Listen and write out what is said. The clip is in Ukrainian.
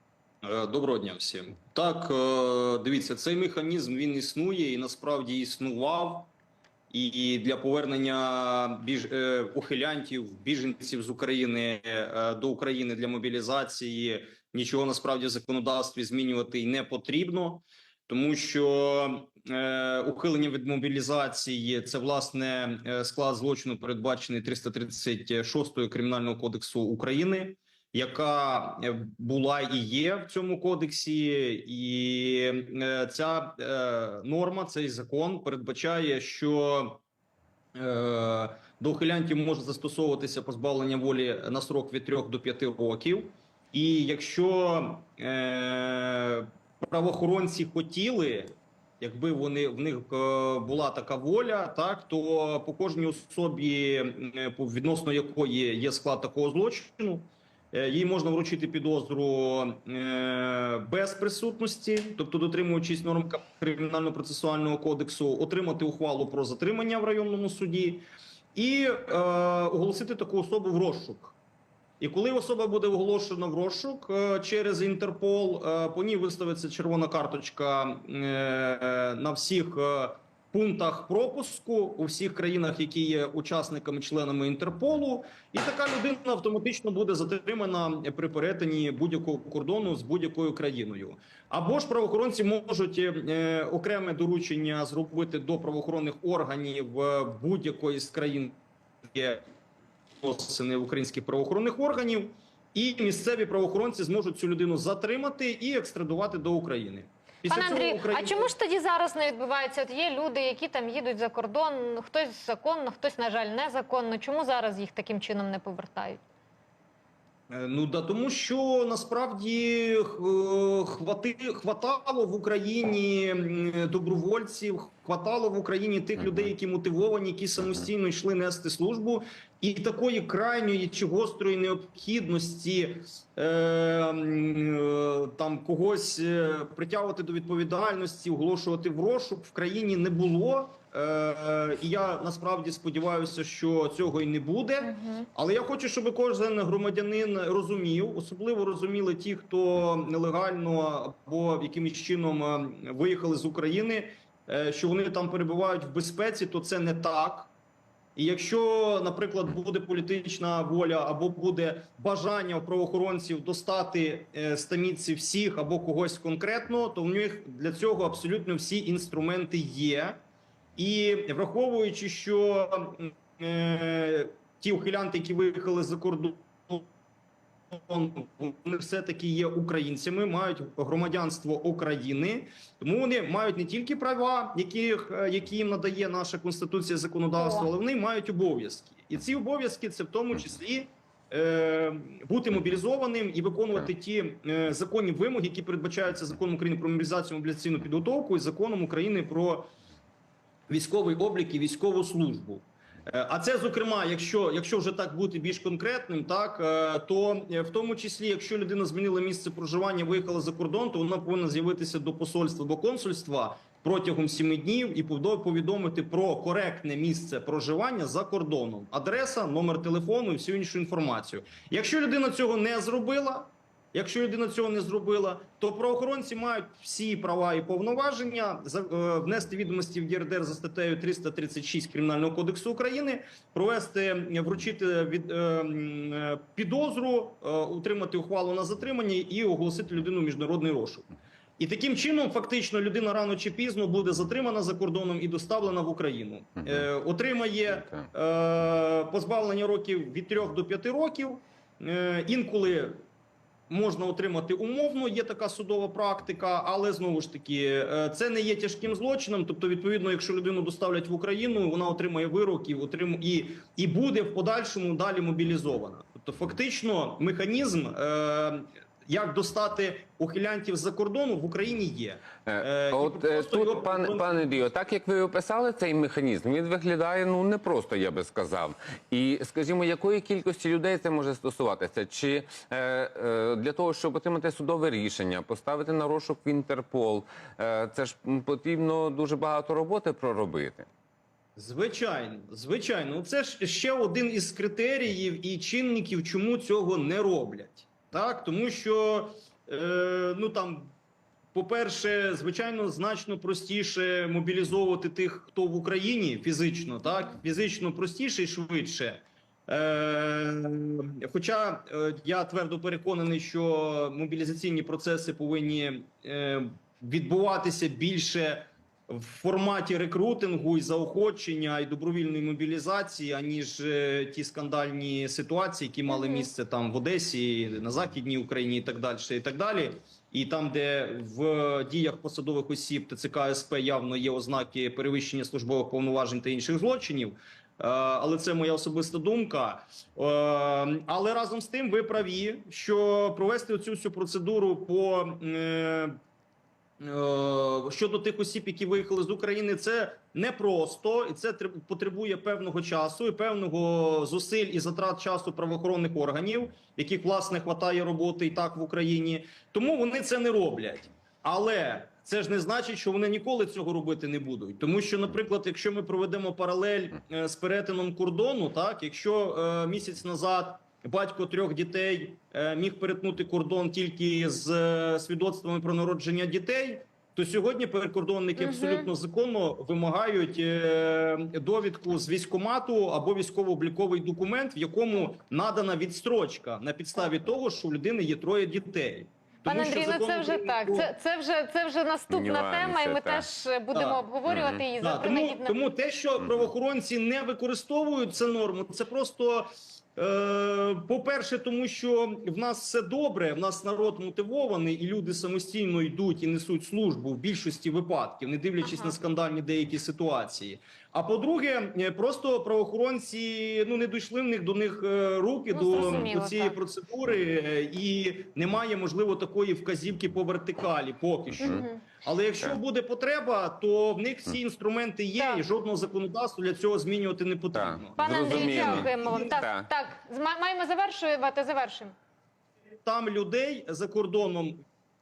Е, Доброго дня всім. Так, дивіться, цей механізм він існує і насправді існував. І для повернення біж... е, ухилянтів, біженців з України е, до України для мобілізації нічого насправді в законодавстві змінювати не потрібно, тому що е, ухилення від мобілізації це власне е, склад злочину, передбачений 336 кримінального кодексу України яка е, була і є в цьому кодексі, і е, ця е, норма, цей закон передбачає, що до ухилянтів може застосовуватися позбавлення волі на срок від 3 до 5 років. І якщо правоохоронці хотіли, якби вони в них була така воля, так то по кожній особі, відносно якої є склад такого злочину, їй можна вручити підозру е, без присутності, тобто дотримуючись норм кримінально-процесуального кодексу, отримати ухвалу про затримання в районному суді і е, оголосити таку особу в розшук. І коли особа буде оголошена в розшук е, через Інтерпол, е, по ній виставиться червона карточка е, е, на всіх е, пунктах пропуску у всіх країнах, які є учасниками членами Інтерполу, і така людина автоматично буде затримана при перетині будь-якого кордону з будь-якою країною. Або ж правоохоронці можуть е, окреме доручення зробити до правоохоронних органів е, будь-якої з країн. є українських правоохоронних органів, і місцеві правоохоронці зможуть цю людину затримати і екстрадувати до України. Після Пане цього Андрію, Україна- а чому ж тоді зараз не відбувається? От є люди, які там їдуть за кордон, хтось законно, хтось, на жаль, незаконно. Чому зараз їх таким чином не повертають? Е, Ну да тому, що насправді е, хвати хватало в Україні добровольців, хватало в Україні тих людей, які мотивовані, які самостійно йшли нести службу, і такої крайньої чи гострої необхідності е, е, там когось е, притягувати до відповідальності, оголошувати в розшук в країні не було. Е, е, і я насправді сподіваюся, що цього і не буде. Але я хочу, щоб кожен громадянин розумів, особливо розуміли ті, хто нелегально або якимось чином е, виїхали з України, що вони там перебувають в безпеці, то це не так. І якщо, наприклад, буде політична воля або буде бажання у правоохоронців достати з таміці всіх або когось конкретно, то в них для цього абсолютно всі інструменти є. І враховуючи, що е, ті ухилянти, які виїхали за кордон, вони все-таки є українцями, мають громадянство України, тому вони мають не тільки права, яких, е, які їм надає наша конституція законодавство, але вони мають обов'язки. І ці обов'язки це в тому числі. е, Бути мобілізованим і виконувати ті е, законні вимоги, які передбачаються законом України про мобілізацію мобілізаційну підготовку і законом України про військовий облік і військову службу. Е, А це, зокрема, якщо, якщо вже так бути більш конкретним, так е, то е, в тому числі, якщо людина змінила місце проживання, виїхала за кордон, то вона повинна з'явитися до посольства або консульства протягом сіми днів і повідомити про коректне місце проживання за кордоном, адреса, номер телефону і всю іншу інформацію. Якщо людина цього не зробила. Якщо людина цього не зробила, то правоохоронці мають всі права і повноваження е, внести відомості в ЄРДР за статтею 336 Кримінального кодексу України, провести е, вручити від е, підозру, е, утримати ухвалу на затримання і оголосити людину в міжнародний розшук. І таким чином, фактично, людина рано чи пізно буде затримана за кордоном і доставлена в Україну. Е, отримає е, позбавлення років від 3 до 5 років. Е, інколи можна отримати умовно, є така судова практика, але знову ж таки е, це не є тяжким злочином. Тобто, відповідно, якщо людину доставлять в Україну, вона отримає вирок і отрим... і, і буде в подальшому далі мобілізована. Тобто, фактично, механізм. Е, як достати ухилянтів з-за кордону, в Україні є. Е, Е, От е, просто його тут, пан, пане Діо, так як ви описали цей механізм, він виглядає ну не просто, я би сказав. І скажімо, якої кількості людей це може стосуватися? Чи е, е, для того, щоб отримати судове рішення, поставити на розшук в Інтерпол, е, це ж потрібно дуже багато роботи проробити. Звичайно, звичайно, Ну, це ж ще один із критеріїв і чинників, чому цього не роблять. Так, тому що е, ну там, по-перше, звичайно, значно простіше мобілізовувати тих, хто в Україні фізично, так фізично простіше і швидше. Е, хоча е, я твердо переконаний, що мобілізаційні процеси повинні е, відбуватися більше в форматі рекрутингу і заохочення і добровільної мобілізації, аніж е, ті скандальні ситуації, які мали місце там в Одесі, на західній Україні, і так далі. І так далі. І там, де в діях посадових осіб ТЦК СП явно є ознаки перевищення службових повноважень та інших злочинів. Е, Але це моя особиста думка. Е, Але разом з тим, ви праві, що провести цю всю процедуру по щодо тих осіб, які виїхали з України, це непросто, і це треб- потребує певного часу і певного зусиль і затрат часу правоохоронних органів, яких власне хватає роботи і так в Україні. Тому вони це не роблять. Але це ж не значить, що вони ніколи цього робити не будуть. Тому що, наприклад, якщо ми проведемо паралель е, з перетином кордону, так якщо е, місяць назад батько трьох дітей е, міг перетнути кордон тільки з е, свідоцтвами про народження дітей. То сьогодні прикордонники Мгм. абсолютно законно вимагають е, довідку з військомату або військово-обліковий документ, в якому надана відстрочка на підставі того, що у людини є троє дітей. Пане Андрій, ну це вже так. Це, це вже це вже наступна Нюанси, тема, і ми так. теж будемо Так. обговорювати Мгм. її за тому, тому те, що правоохоронці не використовують цю норму, це просто. Е, по-перше, тому що в нас все добре, в нас народ мотивований, і люди самостійно йдуть і несуть службу в більшості випадків, не дивлячись Ага. на скандальні деякі ситуації. А по-друге, е, просто правоохоронці ну не дійшли в них до них е, руки Ну, до, до цієї так. процедури, е, і немає можливо такої вказівки по вертикалі, поки що. Мгм. Але якщо Так. буде потреба, то в них всі інструменти є, Так. і жодного законодавства для цього змінювати не потрібно. Пане Андрію, дякуємо вам. Так, Так. так, Зма- маємо завершувати. Завершимо. Там людей за кордоном